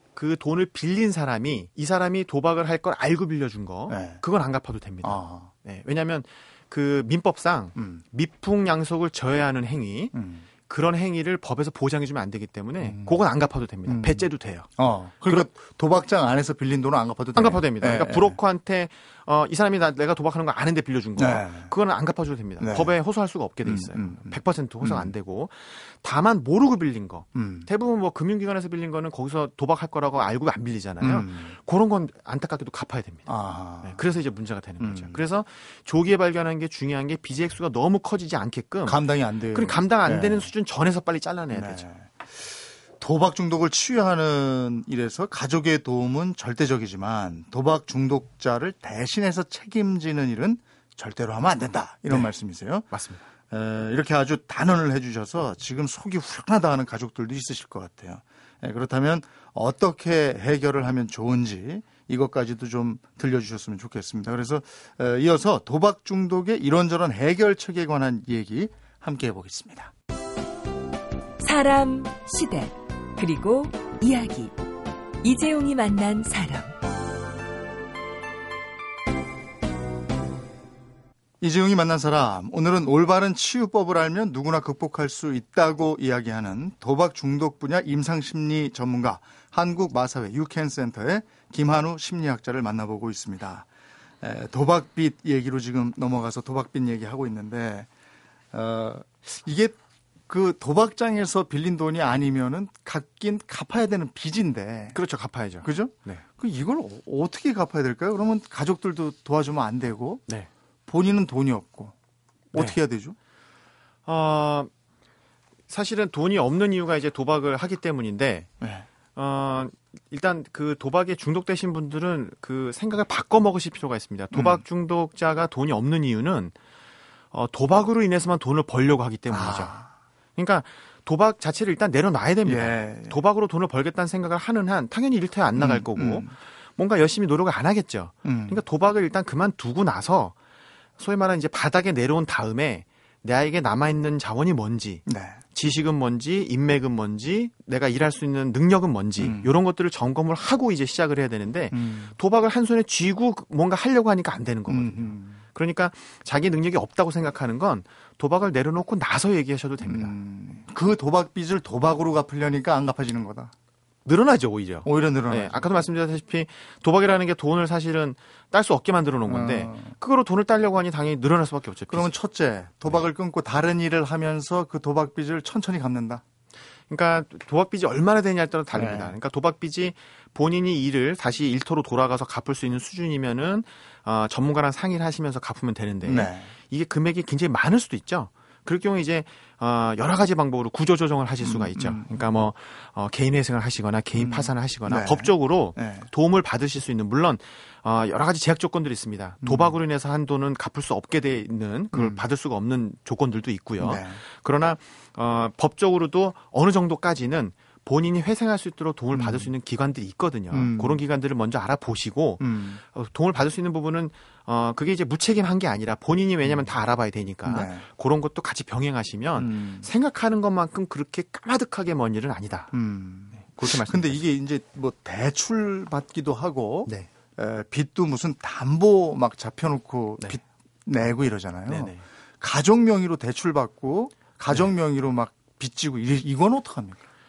그 돈을 빌린 사람이 이 사람이 도박을 할 걸 알고 빌려준 거 네. 그건 안 갚아도 됩니다. 아. 네, 왜냐하면 그 민법상 음. 미풍양속을 져야 하는 행위 음. 그런 행위를 법에서 보장해주면 안 되기 때문에 음. 그건 안 갚아도 됩니다. 음. 배째도 돼요. 어. 그러니까 도박장 안에서 빌린 돈은 안 갚아도 안 갚아도 됩니다. 네. 그러니까 브로커한테 어, 이 사람이 나, 내가 도박하는 거 아는데 빌려준 거, 네. 그거는 안 갚아줘도 됩니다. 네. 법에 호소할 수가 없게 돼 음, 있어요. 음, 음, 100% 호소가 안 되고, 다만 모르고 빌린 거, 음. 대부분 뭐 금융기관에서 빌린 거는 거기서 도박할 거라고 알고 안 빌리잖아요. 음. 그런 건 안타깝게도 갚아야 됩니다. 네, 그래서 이제 문제가 되는 거죠. 그래서 조기에 발견하는 게 중요한 게 빚의 액수가 너무 커지지 않게끔 감당이 안 돼요. 그럼 감당 안 네. 되는 수준 전에서 빨리 잘라내야 네. 되죠. 도박 중독을 치유하는 일에서 가족의 도움은 절대적이지만 도박 중독자를 대신해서 책임지는 일은 절대로 하면 안 된다. 이런 네. 말씀이세요. 맞습니다. 에, 이렇게 아주 단언을 해주셔서 지금 속이 후련하다 하는 가족들도 있으실 것 같아요. 에, 그렇다면 어떻게 해결을 하면 좋은지 이것까지도 좀 들려주셨으면 좋겠습니다. 그래서 에, 이어서 도박 중독의 이런저런 해결책에 관한 얘기 함께 해보겠습니다. 사람, 시대. 그리고 이야기. 이재용이 만난 사람. 이재용이 만난 사람. 오늘은 올바른 치유법을 알면 누구나 극복할 수 있다고 이야기하는 도박 중독 분야 임상심리 전문가 한국 마사회 유캔센터의 김한우 심리학자를 만나보고 있습니다. 도박빚 얘기로 지금 넘어가서 도박빚 얘기하고 있는데 어, 이게 그 도박장에서 빌린 돈이 아니면은 갚긴 갚아야 되는 빚인데. 그렇죠. 갚아야죠. 그죠? 네. 그 이걸 어, 어떻게 갚아야 될까요? 그러면 가족들도 도와주면 안 되고. 네. 본인은 돈이 없고. 네. 어떻게 해야 되죠? 어, 사실은 돈이 없는 이유가 이제 도박을 하기 때문인데. 네. 어, 일단 그 도박에 중독되신 분들은 그 생각을 바꿔 먹으실 필요가 있습니다. 도박 음. 중독자가 돈이 없는 이유는 어, 도박으로 인해서만 돈을 벌려고 하기 때문이죠. 아. 그러니까 도박 자체를 일단 내려놔야 됩니다. 예. 도박으로 돈을 벌겠다는 생각을 하는 한 당연히 일터에 안 나갈 음, 거고 음. 뭔가 열심히 노력을 안 하겠죠. 음. 그러니까 도박을 일단 그만두고 나서 소위 말하는 이제 바닥에 내려온 다음에 내에게 남아있는 자원이 뭔지, 네. 지식은 뭔지, 인맥은 뭔지, 내가 일할 수 있는 능력은 뭔지, 음. 이런 것들을 점검을 하고 이제 시작을 해야 되는데, 음. 도박을 한 손에 쥐고 뭔가 하려고 하니까 안 되는 거거든요. 음. 그러니까 자기 능력이 없다고 생각하는 건 도박을 내려놓고 나서 얘기하셔도 됩니다. 음, 그 도박 빚을 도박으로 갚으려니까 안 갚아지는 거다. 늘어나죠 오히려. 오히려 늘어나. 네, 아까도 말씀드렸다시피 도박이라는 게 돈을 사실은 딸 수 없게 만들어 놓은 건데 어. 그거로 돈을 딸려고 하니 당연히 늘어날 수밖에 없죠. 그러면 첫째 도박을 네. 끊고 다른 일을 하면서 그 도박 빚을 천천히 갚는다. 그러니까 도박빚이 얼마나 되냐에 따라 다릅니다. 네. 그러니까 도박빚이 본인이 일을 다시 일터로 돌아가서 갚을 수 있는 수준이면은 어, 전문가랑 상의를 하시면서 갚으면 되는데 네. 이게 금액이 굉장히 많을 수도 있죠. 그럴 경우에 이제 어 여러 가지 방법으로 구조 조정을 하실 수가 음, 있죠. 음, 음. 그러니까 뭐 어, 개인 회생을 하시거나 개인 음. 파산을 하시거나 네. 법적으로 네. 도움을 받으실 수 있는 물론 어 여러 가지 제약 조건들이 있습니다. 음. 도박으로 인해서 한 돈은 갚을 수 없게 돼 있는 그걸 음. 받을 수가 없는 조건들도 있고요. 네. 그러나 어 법적으로도 어느 정도까지는 본인이 회생할 수 있도록 도움을 음. 받을 수 있는 기관들이 있거든요. 음. 그런 기관들을 먼저 알아보시고 음. 어, 도움을 받을 수 있는 부분은 어 그게 이제 무책임한 게 아니라 본인이 왜냐면 다 알아봐야 되니까 네. 그런 것도 같이 병행하시면 음. 생각하는 것만큼 그렇게 까마득하게 먼 일은 아니다. 음. 네, 그렇게 말씀. 근데 이게 이제 뭐 대출 받기도 하고 네. 에, 빚도 무슨 담보 막 잡혀놓고 네. 빚 내고 이러잖아요. 네네. 가족 명의로 대출 받고 가족 네. 명의로 막 빚지고 이건 어떡합니까?